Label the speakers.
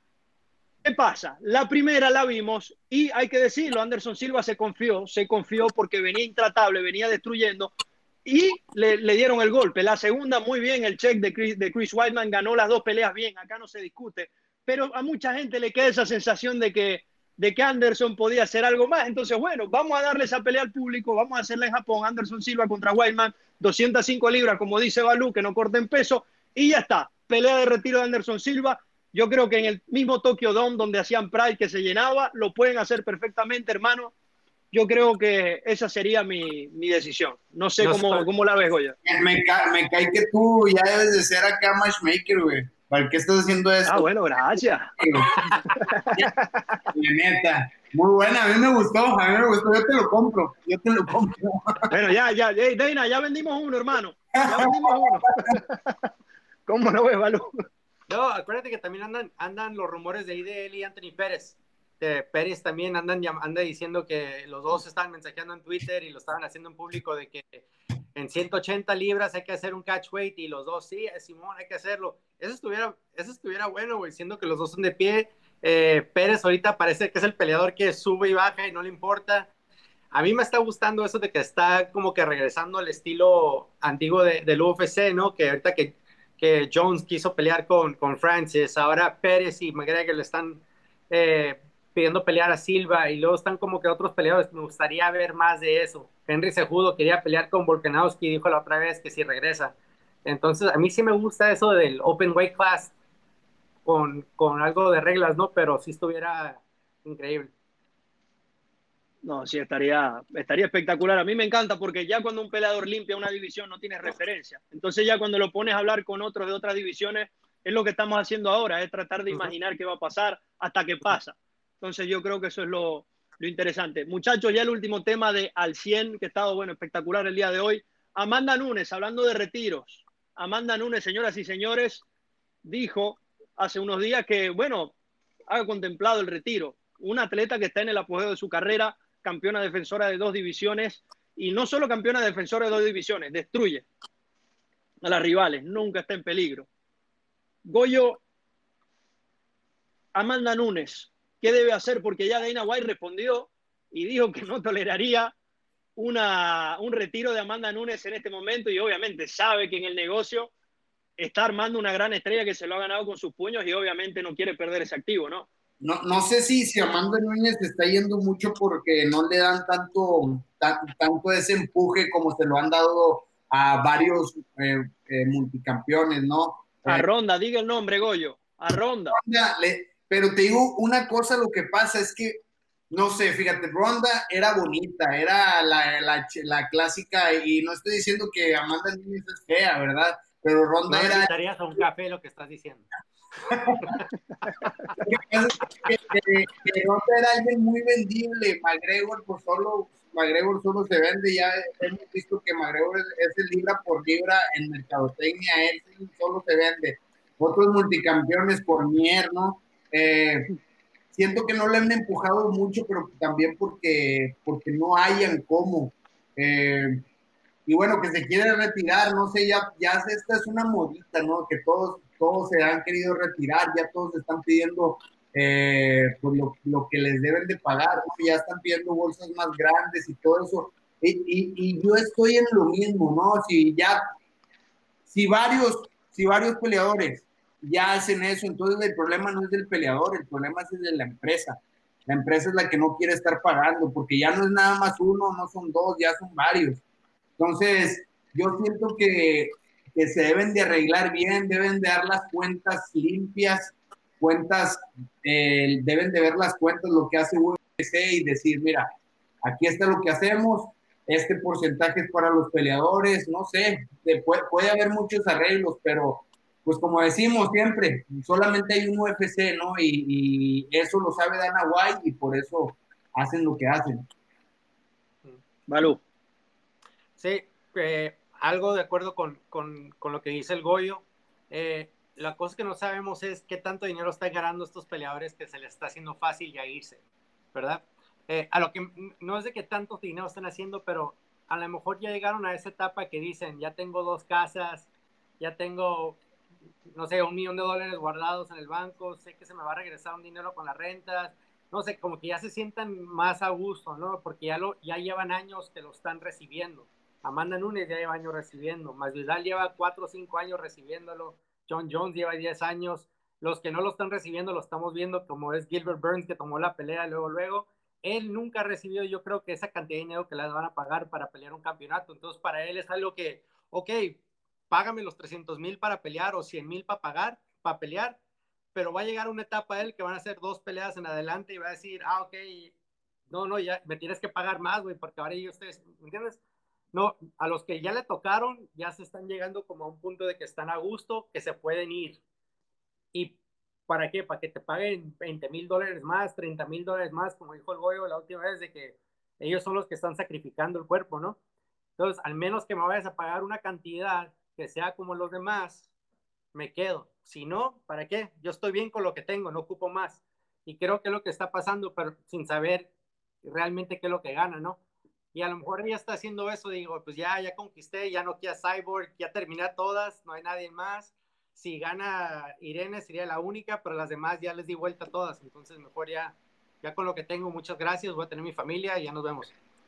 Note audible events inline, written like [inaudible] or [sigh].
Speaker 1: ¿Qué pasa? La primera la vimos y hay que decirlo, Anderson Silva se confió, se confió porque venía intratable, venía destruyendo y le, dieron el golpe. La segunda, muy bien, el check de Chris, de Chris Whiteman ganó las dos peleas bien, acá no se discute, pero a mucha gente le queda esa sensación de que, de que Anderson podía hacer algo más. Entonces, bueno, vamos a darle esa pelea al público, vamos a hacerla en Japón, Anderson Silva contra Whiteman, 205 libras, como dice Balú, que no corten peso, y ya está, pelea de retiro de Anderson Silva yo creo que en el mismo Tokyo Dome donde hacían Pride que se llenaba, lo pueden hacer perfectamente, hermano. Yo creo que esa sería mi, mi decisión. No sé cómo, cómo, la ves, Goya.
Speaker 2: Me, me cae que tú ya debes de ser acá matchmaker, güey. ¿Para qué estás haciendo eso?
Speaker 1: Ah, bueno, gracias.
Speaker 2: neta. Muy buena, a mí me gustó, a mí me gustó, yo te lo compro, yo te lo compro.
Speaker 1: Bueno, ya, ya, hey, Deina, ya vendimos uno, hermano. Ya vendimos uno. ¿Cómo lo ves, Balú?
Speaker 3: No, acuérdate que también andan, andan los rumores de IDL y Anthony Pérez. De Pérez también andan anda diciendo que los dos estaban mensajeando en Twitter y lo estaban haciendo en público de que en 180 libras hay que hacer un catch weight y los dos, sí, Simón, hay que hacerlo. Eso estuviera, eso estuviera bueno, güey, siendo que los dos son de pie. Eh, Pérez ahorita parece que es el peleador que sube y baja y no le importa. A mí me está gustando eso de que está como que regresando al estilo antiguo de, del UFC, ¿no? Que ahorita que que Jones quiso pelear con, con Francis, ahora Pérez y McGregor le están eh, pidiendo pelear a Silva y luego están como que otros peleadores. Me gustaría ver más de eso. Henry Sejudo quería pelear con Volkanovski, dijo la otra vez que si regresa. Entonces, a mí sí me gusta eso del Open Weight Class con, con algo de reglas, ¿no? Pero si estuviera increíble.
Speaker 1: No, sí, estaría, estaría espectacular. A mí me encanta porque ya cuando un peleador limpia una división no tiene referencia. Entonces ya cuando lo pones a hablar con otros de otras divisiones, es lo que estamos haciendo ahora, es tratar de imaginar qué va a pasar hasta que pasa. Entonces yo creo que eso es lo, lo interesante. Muchachos, ya el último tema de Al 100, que ha estado, bueno, espectacular el día de hoy. Amanda Nunes, hablando de retiros. Amanda Nunes, señoras y señores, dijo hace unos días que, bueno, ha contemplado el retiro. Un atleta que está en el apogeo de su carrera, campeona defensora de dos divisiones y no solo campeona defensora de dos divisiones, destruye a las rivales, nunca está en peligro. Goyo, Amanda Nunes, ¿qué debe hacer? Porque ya Dana White respondió y dijo que no toleraría una, un retiro de Amanda Nunes en este momento y obviamente sabe que en el negocio está armando una gran estrella que se lo ha ganado con sus puños y obviamente no quiere perder ese activo, ¿no?
Speaker 2: no, no sé si, si Amanda Núñez está yendo mucho porque no le dan tanto, tanto ese empuje como se lo han dado a varios eh, eh, multicampeones, ¿no?
Speaker 1: A Ronda, diga el nombre, Goyo, a Ronda.
Speaker 2: Pero te digo una cosa, lo que pasa es que, no sé, fíjate, Ronda era bonita, era la, la, la clásica, y no estoy diciendo que Amanda Núñez es fea, ¿verdad? Pero Ronda
Speaker 3: no era... a un café lo que estás diciendo [laughs]
Speaker 2: que, era alguien muy vendible. McGregor, pues solo, McGregor solo se vende. Ya hemos visto que McGregor es, el libra por libra en mercadotecnia. Él solo se vende. Otros multicampeones por Mier, ¿no? Eh, siento que no le han empujado mucho, pero también porque, porque no hayan cómo. Eh, y bueno, que se quiere retirar, no sé, ya, ya esta es una modita, ¿no? Que todos todos se han querido retirar, ya todos están pidiendo eh, pues lo, que les deben de pagar, ya están pidiendo bolsas más grandes y todo eso. Y, y, yo estoy en lo mismo, ¿no? Si ya, si varios, si varios peleadores ya hacen eso, entonces el problema no es del peleador, el problema es de la empresa. La empresa es la que no quiere estar pagando, porque ya no es nada más uno, no son dos, ya son varios. Entonces, yo siento que que se deben de arreglar bien, deben de dar las cuentas limpias, cuentas, eh, deben de ver las cuentas, lo que hace UFC y decir, mira, aquí está lo que hacemos, este porcentaje es para los peleadores, no sé, puede, puede haber muchos arreglos, pero pues como decimos siempre, solamente hay un UFC, ¿no? Y, y eso lo sabe Dana White y por eso hacen lo que hacen.
Speaker 1: Malú.
Speaker 3: Sí, eh, algo de acuerdo con, con, con, lo que dice el Goyo. Eh, la cosa que no sabemos es qué tanto dinero están ganando estos peleadores que se les está haciendo fácil ya irse, ¿verdad? Eh, a lo que no es de que tanto dinero están haciendo, pero a lo mejor ya llegaron a esa etapa que dicen, ya tengo dos casas, ya tengo, no sé, un millón de dólares guardados en el banco, sé que se me va a regresar un dinero con las rentas, no sé, como que ya se sientan más a gusto, ¿no? Porque ya, lo, ya llevan años que lo están recibiendo. Amanda Nunes ya lleva años recibiendo, Masvidal lleva cuatro o cinco años recibiéndolo, John Jones lleva diez años, los que no lo están recibiendo lo estamos viendo como es Gilbert Burns que tomó la pelea luego, luego, él nunca ha recibido yo creo que esa cantidad de dinero que le van a pagar para pelear un campeonato, entonces para él es algo que, ok, págame los 300 mil para pelear o 100 mil para pagar, para pelear, pero va a llegar una etapa él que van a hacer dos peleas en adelante y va a decir, ah, ok, no, no, ya me tienes que pagar más, güey, porque ahora yo ustedes, ¿me entiendes? No, a los que ya le tocaron, ya se están llegando como a un punto de que están a gusto, que se pueden ir. ¿Y para qué? Para que te paguen 20 mil dólares más, 30 mil dólares más, como dijo el Goyo la última vez, de que ellos son los que están sacrificando el cuerpo, ¿no? Entonces, al menos que me vayas a pagar una cantidad que sea como los demás, me quedo. Si no, ¿para qué? Yo estoy bien con lo que tengo, no ocupo más. Y creo que es lo que está pasando, pero sin saber realmente qué es lo que gana, ¿no? Y a lo mejor ella está haciendo eso, digo, pues ya, ya conquisté, ya no quiero Cyborg, ya terminé todas, no hay nadie más. Si gana Irene sería la única, pero las demás ya les di vuelta a todas. Entonces mejor ya, ya con lo que tengo, muchas gracias, voy a tener mi familia y ya nos vemos.